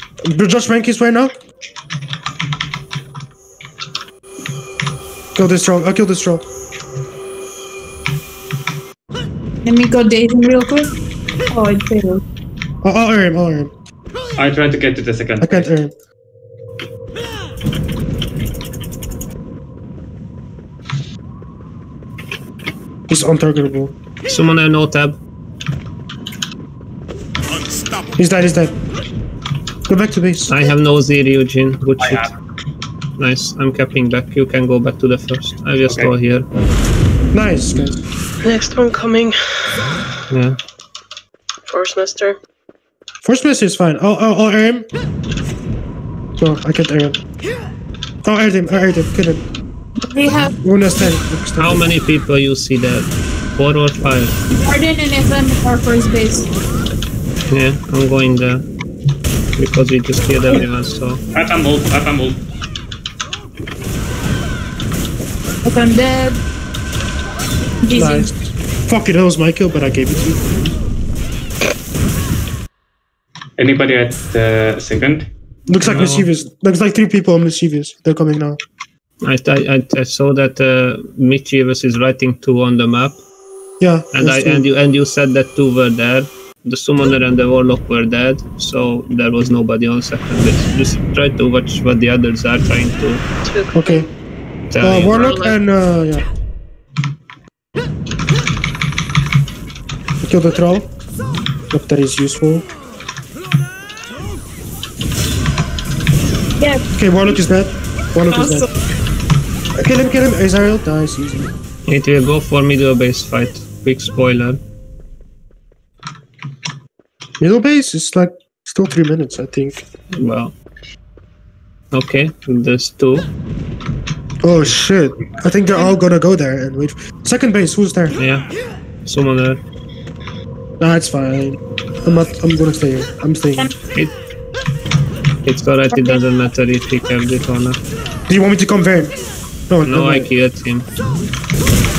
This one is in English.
Josh Rankies right now. Kill this troll. I'll kill this troll. Let me go dating real quick. Oh, it failed. I'll, I'll air him, I'll air him. I try to get to the second. I can't air him. He's untargetable. Summoner no tab. He's dead, he's dead. Go back to base. I have no Z Eugene. Good I shit. have. Nice. I'm capping back. You can go back to the first. I just Okay. go here. Nice, guys. Next one coming. Yeah. Force Master. First miss is fine. I'll, I'll, I'll air him. No, I can't air him. I'll air him, I'll air him. Kill him. We have One last time. How many people you see there? Four or five? Warden and Evan at our first base. Yeah, I'm going there. Because we just killed everyone, so. I have ult, I have ult. If I'm dead. GG. Nice. Fuck it, that was my kill, but I gave it to you. Anybody at the second? Looks like No. mischievous. Looks like three people on mischievous. They're coming now. I, I, I- I saw that uh, Mischievous is writing two on the map, Yeah. and I that's true. and you and you said that two were there. The summoner and the warlock were dead, so there was nobody on second base. Just try to watch what the others are trying to Okay. tell Uh, you. Warlock Warlock. and uh, yeah. Kill the troll. If that is useful. Yeah. Okay, Warlock is dead. Warlock is dead. Kill him, kill him. Azrael dies easily. It will go for middle base fight. Quick spoiler. Middle base is like still three minutes, I think. Well. Okay, there's two. Oh shit. I think they're all gonna go there and wait. Second base, who's there? Yeah. Summoner. Nah, it's fine. I'm not. I'm gonna stay here. I'm staying. It, it's alright, it doesn't matter if he kept it or not. Do you want me to come there? No, No, I mind. killed him.